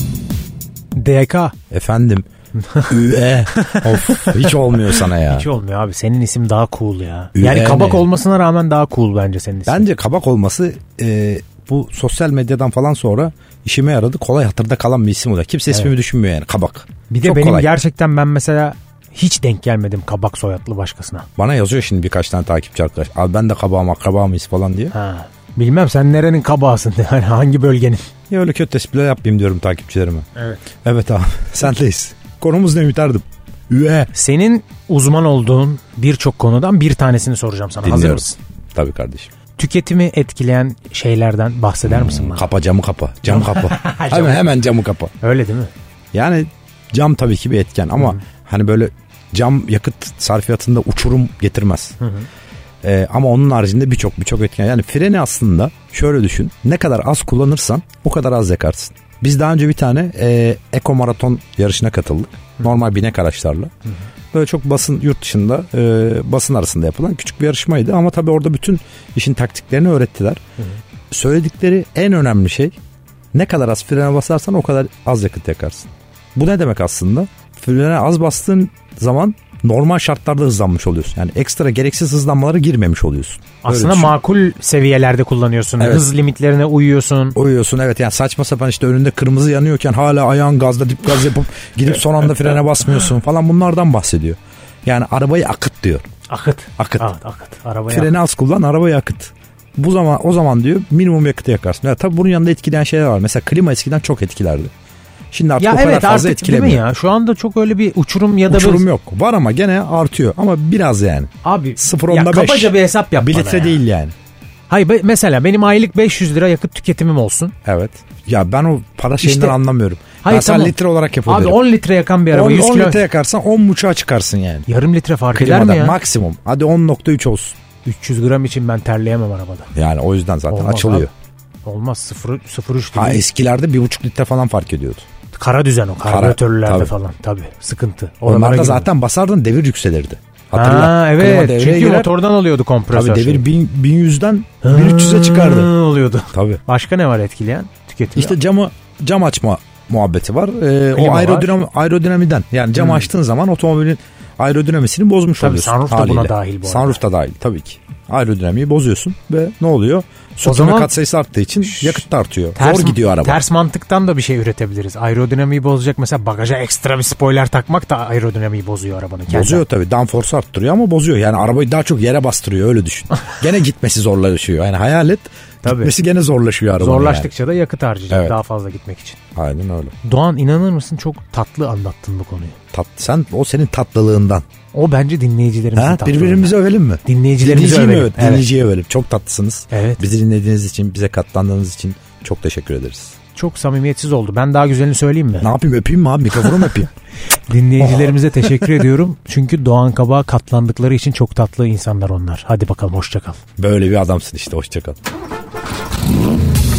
DK. Efendim. Üe. of hiç olmuyor sana ya. Hiç şey olmuyor abi. Senin isim daha cool ya. Üye Yani kabak mi? olmasına rağmen daha cool bence senin isim. Bence kabak olması e, bu sosyal medyadan falan sonra işime yaradı. Kolay hatırda kalan bir isim oluyor. Kimse ismimi düşünmüyor yani kabak. bir de Çok benim kolay. gerçekten ben mesela hiç denk gelmedim kabak soyadlı başkasına. Bana yazıyor şimdi birkaç tane takipçi arkadaş. Abi ben de kabağım akraba mıyız falan diye. Ha. Bilmem sen nerenin kabağısın yani hangi bölgenin. Ya öyle kötü espriler yapmayayım diyorum takipçilerime. Evet. Evet abi sendeyiz. Konumuz ne Ümitar'dım? Üe. Senin uzman olduğun birçok konudan bir tanesini soracağım sana. Hazır Dinliyorum. mısın? Tabii kardeşim. Tüketimi etkileyen şeylerden bahseder misin bana? Kapa camı kapa. Cam kapa. hemen hemen camı kapa. Öyle değil mi? Yani cam tabii ki bir etken ama hani böyle cam yakıt sarfiyatında uçurum getirmez. Ee, ama onun haricinde birçok birçok etken. Yani freni aslında şöyle düşün. Ne kadar az kullanırsan o kadar az yakarsın. Biz daha önce bir tane e, eko maraton yarışına katıldık. Normal binek araçlarla. Böyle çok basın yurt dışında e, basın arasında yapılan küçük bir yarışmaydı. Ama tabii orada bütün işin taktiklerini öğrettiler. Söyledikleri en önemli şey ne kadar az frene basarsan o kadar az yakıt yakarsın. Bu ne demek aslında? Frene az bastığın zaman normal şartlarda hızlanmış oluyorsun. Yani ekstra gereksiz hızlanmalara girmemiş oluyorsun. Böyle Aslında düşün. makul seviyelerde kullanıyorsun. Evet. Hız limitlerine uyuyorsun. Uyuyorsun evet yani saçma sapan işte önünde kırmızı yanıyorken hala ayağın gazda dip gaz yapıp gidip son anda frene basmıyorsun falan bunlardan bahsediyor. Yani arabayı akıt diyor. Akıt. Akıt. Evet, akıt. Arabaya. Freni az kullan arabayı yakıt. Bu zaman o zaman diyor minimum yakıtı yakarsın. Ya tabii bunun yanında etkileyen şeyler var. Mesela klima eskiden çok etkilerdi. Şimdi artık Ya o kadar evet fazla artık değil mi etkilemiyor. ya? Şu anda çok öyle bir uçurum ya da Uçurum bir... yok. Var ama gene artıyor ama biraz yani. Abi Sıfır ya onda beş. kabaca bir hesap yap Bir bana litre ya. değil yani. Hayır be- mesela benim aylık 500 lira yakıt tüketimim olsun. Evet. Ya ben o para şeyinden İşte- anlamıyorum. Hayır, ben sen tamam. litre olarak yapıyorum. Abi 10 litre yakan bir araba 100 kilo. litre yakarsan 10 buçuğa çıkarsın yani. Yarım litre fark eder Klimada mi ya? maksimum. Hadi 10.3 olsun. 300 gram için ben terleyemem arabada. Yani o yüzden zaten Olmaz açılıyor. Olmaz 0 0 3 Ha eskilerde 1.5 litre falan fark ediyordu. Kara düzen o karbüratörlerde tabii. falan tabii sıkıntı. Oralara Onlarda girme. zaten basardın devir yükselirdi. Hatırla. Ha, Klima evet devreye çünkü girer. motordan alıyordu kompresör. Tabii şeyi. devir 1000 1100'den Ha, 1300'e çıkardı. oluyordu. Tabii. Başka ne var etkileyen? Tüketim. İşte camı cam açma muhabbeti var. Ee, Klima o var. Hmm. aerodinam aerodinamiden yani cam açtığın zaman otomobilin aerodinamisini bozmuş Tabii oluyorsun. sunroof da haliyle. buna dahil bu arada. Sunroof da dahil tabii ki. Aerodinamiyi bozuyorsun ve ne oluyor? Sütun zaman- ve katsayısı arttığı için yakıt da artıyor. Zor gidiyor araba. Ters mantıktan da bir şey üretebiliriz. Aerodinamiği bozacak mesela bagaja ekstra bir spoiler takmak da aerodinamiği bozuyor arabanın. kendi. Bozuyor tabii. Downforce arttırıyor ama bozuyor. Yani arabayı daha çok yere bastırıyor öyle düşün. gene gitmesi zorlaşıyor. Yani hayal et. Tabii. Gitmesi gene zorlaşıyor arabanın. Zorlaştıkça da yakıt harcayacak Evet. daha fazla gitmek için. yani. Aynen öyle. Doğan inanır mısın çok tatlı anlattın bu konuyu. Tat, sen o senin tatlılığından. O bence dinleyicilerimizin Ha, tatlılığından. birbirimizi övelim mi? Dinleyicilerimizi Dinleyiciyi mi övelim. övelim? Evet. Dinleyiciyi övelim. Çok tatlısınız. Evet. Bizi dinlediğiniz için, bize katlandığınız için çok teşekkür ederiz. Çok samimiyetsiz oldu. Ben daha güzelini söyleyeyim mi? Ne yapayım öpeyim mi abi? Mikrofonu mu öpeyim? Dinleyicilerimize teşekkür ediyorum. Çünkü Doğan Kabak'a katlandıkları için çok tatlı insanlar onlar. Hadi bakalım hoşçakal. Böyle bir adamsın işte. Hoşçakal.